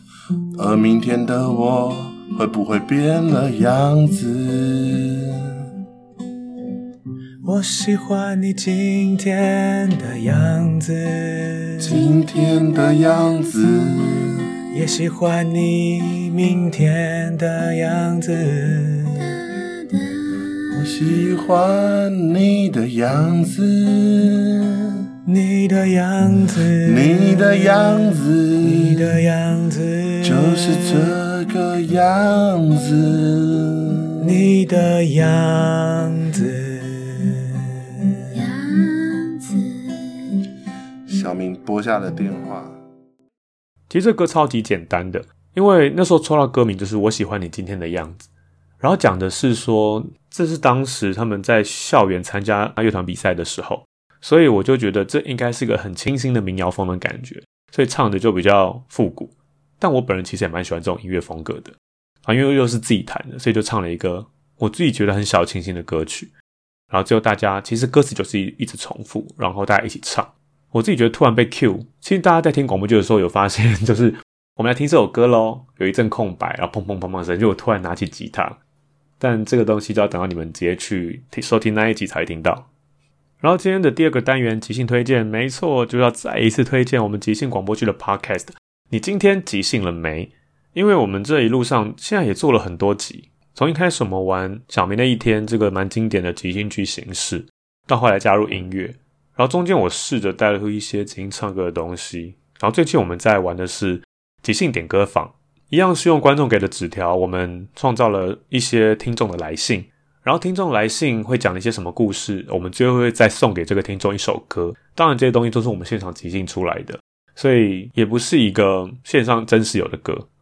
而明天的我会不会变了样子？我喜欢你今天的样子，今天的样子，也喜欢你明天的样子。我喜欢你的样子，你的样子，你的样子，你的样子，就是这个样子。你的样拨下了电话。其实这歌超级简单的，因为那时候抽到歌名就是“我喜欢你今天的样子”，然后讲的是说，这是当时他们在校园参加乐团比赛的时候，所以我就觉得这应该是个很清新的民谣风的感觉，所以唱的就比较复古。但我本人其实也蛮喜欢这种音乐风格的啊，因为又是自己弹的，所以就唱了一个我自己觉得很小清新的歌曲。然后最后大家其实歌词就是一一直重复，然后大家一起唱。我自己觉得突然被 Q，其实大家在听广播剧的时候有发现，就是我们来听这首歌喽，有一阵空白，然后砰砰砰砰声，就我突然拿起吉他。但这个东西就要等到你们直接去收听那一集才会听到。然后今天的第二个单元即兴推荐，没错，就要再一次推荐我们即兴广播剧的 Podcast。你今天即兴了没？因为我们这一路上现在也做了很多集，从一开始我们玩小明的一天这个蛮经典的即兴剧形式，到后来加入音乐，然后中间我试着带入一些即兴唱歌的东西，然后最近我们在玩的是即兴点歌坊。一样是用观众给的纸条，我们创造了一些听众的来信，然后听众来信会讲一些什么故事，我们最后会再送给这个听众一首歌。当然这些东西都是我们现场即兴出来的，所以也不是一个线上真实有的歌。